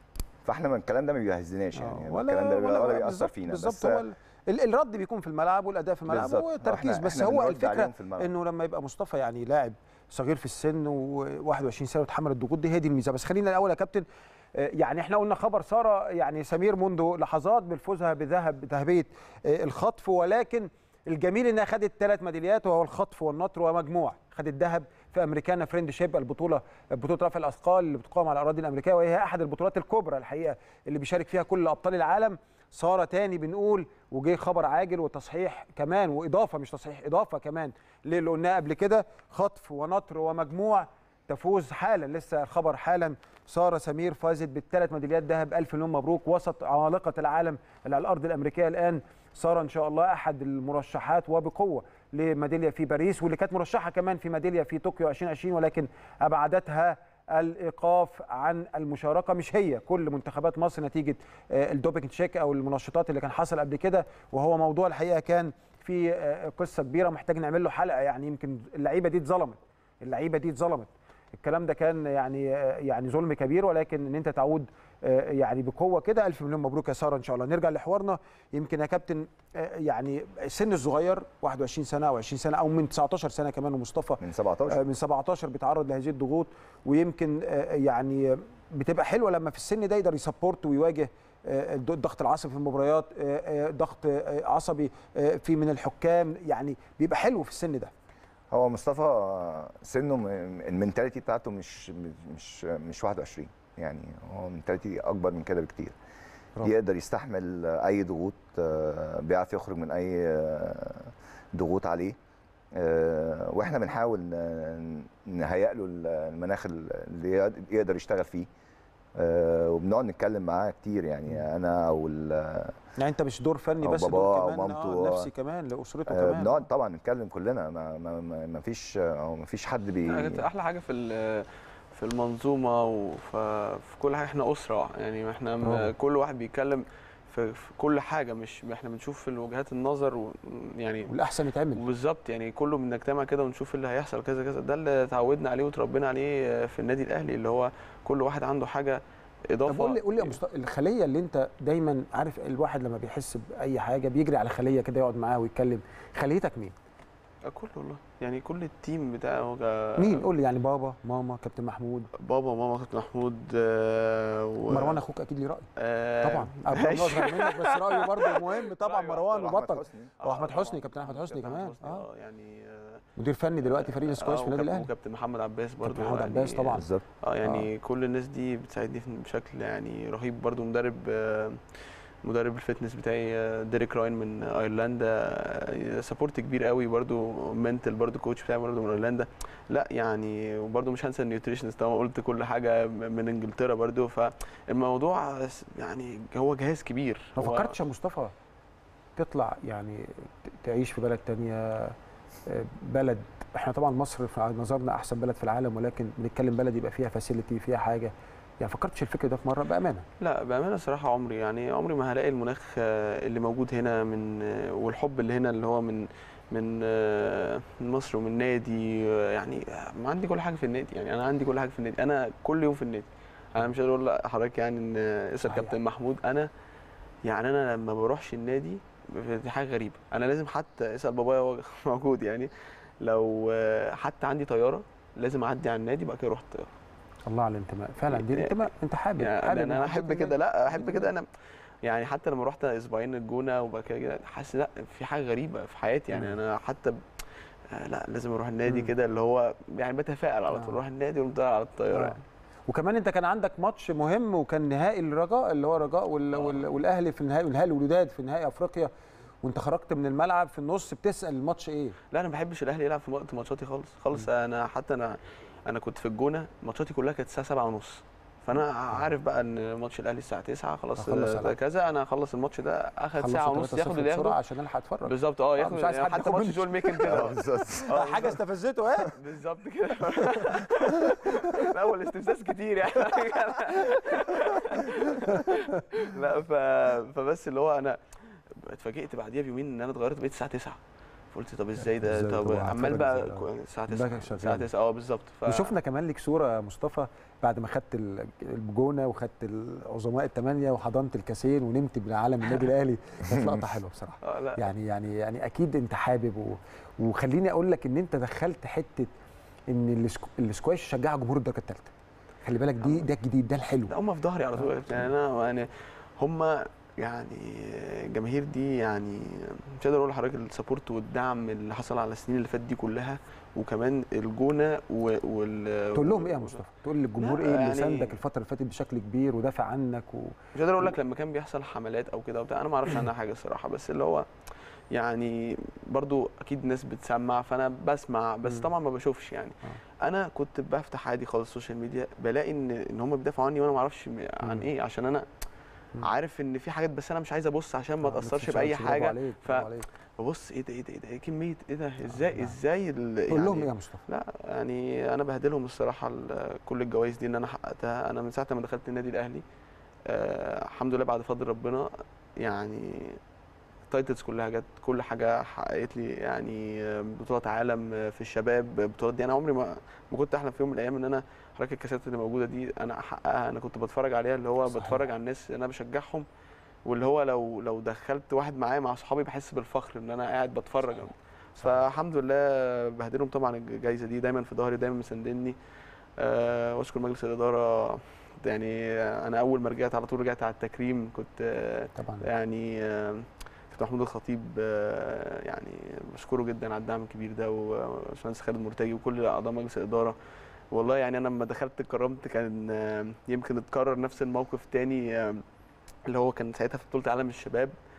فاحنا من الكلام ده ما بيهزناش يعني. آه، الكلام ده ولا, ولا بيأثر فينا بالظبط. بس الرد بيكون في الملعب والأداء في الملعب. والتركيز. إحنا- بس هو الفكرة. إنه لما يبقى مصطفى يعني لاعب صغير في السن و21 سنة وتحمل الضغوط دي هي دي الميزة. بس خلينا الأول يا كابتن آه، يعني إحنا قلنا خبر سارة يعني سمير منذ لحظات بفوزها بذهب ذهبيه آه، الخطف ولكن الجميل إنها خدت ثلاث ميداليات وهو الخطف والنطر ومجموع. خدت ذهب في أمريكانا فريند شيب البطولة بطولة رفع الأثقال اللي بتقام على الأراضي الأمريكية وهي أحد البطولات الكبرى الحقيقة اللي بيشارك فيها كل أبطال العالم. سارة تاني بنقول وجه خبر عاجل وتصحيح كمان وإضافة مش تصحيح إضافة كمان للي قلناه قبل كده خطف ونطر ومجموع. تفوز حالا لسه الخبر حالا. سارة سمير فازت بالثلاث ميداليات ذهب ألف مليون مبروك. وسط عمالقة العالم اللي على الأرض الأمريكية الآن ساره إن شاء الله أحد المرشحات وبقوة لميدالية في باريس واللي كانت مرشحة كمان في ميدالية في طوكيو 2020 ولكن أبعدتها الإيقاف عن المشاركة. مش هي كل منتخبات مصر نتيجة آه، الدوبينج تشيك أو المنشطات اللي كان حصل قبل كده. وهو موضوع الحقيقة كان في آه، قصة كبيرة محتاج نعمل له حلقة. يعني يمكن اللعيبة دي اتظلمت اللعيبة دي اتظلمت. الكلام ده كان يعني آه، يعني ظلم كبير ولكن إن أنت تعود يعني بقوة كده. ألف مليون مبروك يا سارة إن شاء الله. نرجع لحوارنا. يمكن يا كابتن آه، يعني السن الصغير 21 سنة أو 20 سنة أو من 19 سنة كمان ومصطفى. من 17 آه، من 17 بيتعرض لهذه الضغوط. ويمكن آه، يعني بتبقى حلوة لما في السن ده يقدر يسبورت ويواجه آه، الض- الضغط العصبي في المباريات آه، آه، ضغط آه، عصبي آه، في من الحكام. يعني بيبقى حلو في السن ده. هو مصطفى سنه المنتاليتي بتاعته مش مش مش 21 يعني هو منتاليتي أكبر من كده بكتير. برافو. يقدر يستحمل أي ضغوط آه، بيعرف يخرج من أي آه، ضغوط عليه. آه، وإحنا بنحاول ن- نهيئ له المناخ اللي يقد- يقدر يشتغل فيه. وبنقعد نتكلم معاه كتير يعني أنا أو ال- يعني أنت مش دور فني أو بس دور أو كمان. آه نفسي كمان لأسرته آه، كمان. بنقعد طبعا نتكلم كلنا ما ما ما ما فيش أو ما فيش حد بي حاجة- أحلى حاجة في ال- في المنظومة وفي كل حاجة. إحنا أسرة يعني إحنا برافو. كل واحد بيتكلم في, في كل حاجة. مش إحنا بنشوف في وجهات النظر و- يعني والأحسن يتعمل. بالظبط يعني كله بنجتمع كده ونشوف اللي هيحصل كذا كذا. ده اللي اتعودنا عليه وتربينا عليه في النادي الأهلي اللي هو كل واحد عنده حاجة إضافة. طب قول لي قول لي يا مصطفى الخلية اللي انت دايما عارف الواحد لما بيحس بأي حاجة بيجري على خلية كده يقعد معاها ويتكلم خليتك مين؟ كله والله. يعني كل التيم بتاعه جا- مين؟ قول لي يعني بابا ماما كابتن محمود. بابا ماما كابتن محمود آه، و... مروان أخوك أكيد ليه رأي. آه، طبعا. أصغر منك بس رأيه برضه مهم. طبعا مروان وأحمد وبطل حسني. واحمد آه، حسني طبعاً. كابتن أحمد حسني كمان. حسني، آه. يعني آه، مدير فني دلوقتي فريق السكواش آه، في النادي الأهلي. وكابتن محمد عباس برضو كابتن محمد يعني عباس طبعا. بالظبط. آه يعني كل الناس دي بتساعدني بشكل يعني رهيب برضو مدرب آه، مدرب الفتنس بتاعي آه، ديريك راين من أيرلندا. سبورت كبير قوي برضو منتل برضو كوتش بتاعي برضو من أيرلندا. لا يعني وبرضو مش هنسى النيوتريشنست طبعا قلت كل حاجة من إنجلترا برضو. فالموضوع يعني هو جهاز كبير. ما فكرتش يا مصطفى تطلع يعني تعيش في بلد تانية؟ آه، بلد إحنا طبعا مصر في نظرنا أحسن بلد في العالم ولكن بنتكلم بلد يبقى فيها فاسيلتي فيها حاجة. يعني فكرتش الفكر ده في مرة؟ بأمانة. لا بأمانة صراحة عمري يعني عمري ما هلاقي المناخ آه، اللي موجود هنا من آه، والحب اللي هنا اللي هو من من آه، من مصر ومن نادي يعني آه، عندي كل حاجة في النادي يعني أنا عندي كل حاجة في النادي. أنا كل يوم في النادي. أنا مش أقول لحضرتك يعني إن اسال. كابتن محمود أنا يعني أنا لما بروحش النادي دي حاجة غريبة. أنا لازم حتى اسال بابايا هو موجود يعني لو حتى عندي طيارة لازم أعدي على النادي بعد كده أروح الطيارة. الله على الانتماء فعلا دي الانتماء انت حابب يعني حابب أنا, أحب كده لا أحب كده أنا يعني حتى لما رحت أسبوعين الجونة وبعد كده حاسس لأ في حاجة غريبة في حياتي يعني. أنا حتى. آه لأ لازم أروح النادي. كده اللي هو يعني بتفائل على آه. طول أروح النادي ونطلع على الطيارة آه. يعني. وكمان أنت كان عندك ماتش مهم وكان نهائي الرجاء اللي هو وال... وال... والأهلي في النهائي والنهائي الوداد في نهائي أفريقيا وأنت خرجت من الملعب في النص بتسأل الماتش إيه لا أنا ما بحبش الأهلي يلعب في وقت ماتشاتي خالص خالص أنا حتى أنا أنا كنت في الجونة ماتشاتي كلها كانت الساعة 7 ونص. فأنا عارف بقى إن ماتش الأهلي الساعة 9 خلاص آه، كذا أنا هخلص الماتش ده آخد ساعة ونص 3-0 ياخد اللي ياخده عشان ألحق أتفرج. بالظبط آه ياخد مش عايز حد حتى ماتش. جول ميكن كده آه، حاجة استفزته إيه بالظبط كده. لا هو الاستفزاز كتير يعني. لا ف... فبس اللي هو أنا اتفاجئت بعديها بيومين إن أنا اتغيرت بقيت الساعة 9 فقلت طب إزاي ده؟ طب عمال بقى؟ كو- الساعة ده 9 كان الساعة شغال. 9 آه بالظبط. ف... وشفنا كمان ليك صورة يا مصطفى بعد ما خدت ال- الجونة وخدت العظماء الثمانيه وحضنت الكاسين ونمت بعالم النادي الأهلي. كانت لقطة حلوة بصراحة. آه يعني يعني يعني أكيد أنت حابب و... وخليني أقول لك إن أنت دخلت حتة إن السكو... السكواش شجع جمهور الدرجة الثالثه خلي بالك دي ده الجديد ده الحلو. هم في ظهري على طول. يعني أنا يعني هم يعني الجماهير دي يعني مش قادر أقول لحضرتك السبورت والدعم اللي حصل على السنين اللي فاتت دي كلها وكمان الجونة وال تقول لهم إيه يا مصطفى تقول للجمهور إيه اللي يعني- ساندك الفترة اللي فاتت بشكل كبير ودافع عنك و... مش قادر أقول لك لما كان بيحصل حملات أو كده وبتاع أنا ما أعرفش عنها حاجة الصراحة بس اللي هو يعني برضو أكيد ناس بتسمع فأنا بسمع بس. طبعا ما بشوفش يعني أنا كنت بفتح عادي خالص السوشيال ميديا بلاقي إن إن هم بيدافعوا عني وأنا ما أعرفش عن مم. إيه عشان أنا. عارف إن في حاجات بس أنا مش عايز أبص عشان ما آه، اتاثرش تتشالش، بأي حاجة. ف-. ببص إيه ده إيه ده إيه ده إيه كمية إيه ده إزاي. إزاي ال- قول لهم إيه يعني يا مصطفى. لا يعني أنا بهدلهم الصراحة ال- كل الجوائز دي إن أنا حققتها. أنا من ساعة ما دخلت النادي الأهلي آه الحمد لله بعد فضل ربنا يعني التايتلز كلها جت كل حاجة حققت لي يعني آه، بطولات عالم آه، في الشباب بطولات دي. أنا عمري ما ما كنت أحلم في يوم من الأيام إن أنا حضرتك الكاسات اللي موجودة دي؟ أنا أحققها. أنا كنت بتفرج عليها اللي هو صحيح. بتفرج على الناس أنا بشجعهم واللي هو لو لو دخلت واحد معايا مع صحابي بحس بالفخر إن أنا قاعد بتفرج. صحيح. فالحمد لله بهدلهم طبعا الجائزه دي دايما في ظهري دايما مساندني أه وأشكر مجلس الإدارة. يعني أنا أول ما رجعت على طول رجعت على التكريم. كنت طبعا. يعني آه، كابتن محمود الخطيب آه، يعني بشكره جدا على الدعم الكبير ده وباشمهندس خالد مرتجي وكل أعضاء مجلس الإدارة. والله يعني أنا لما دخلت اتكرمت كان آه، يمكن اتكرر نفس الموقف تاني آه، اللي هو كان ساعتها في بطولة عالم الشباب.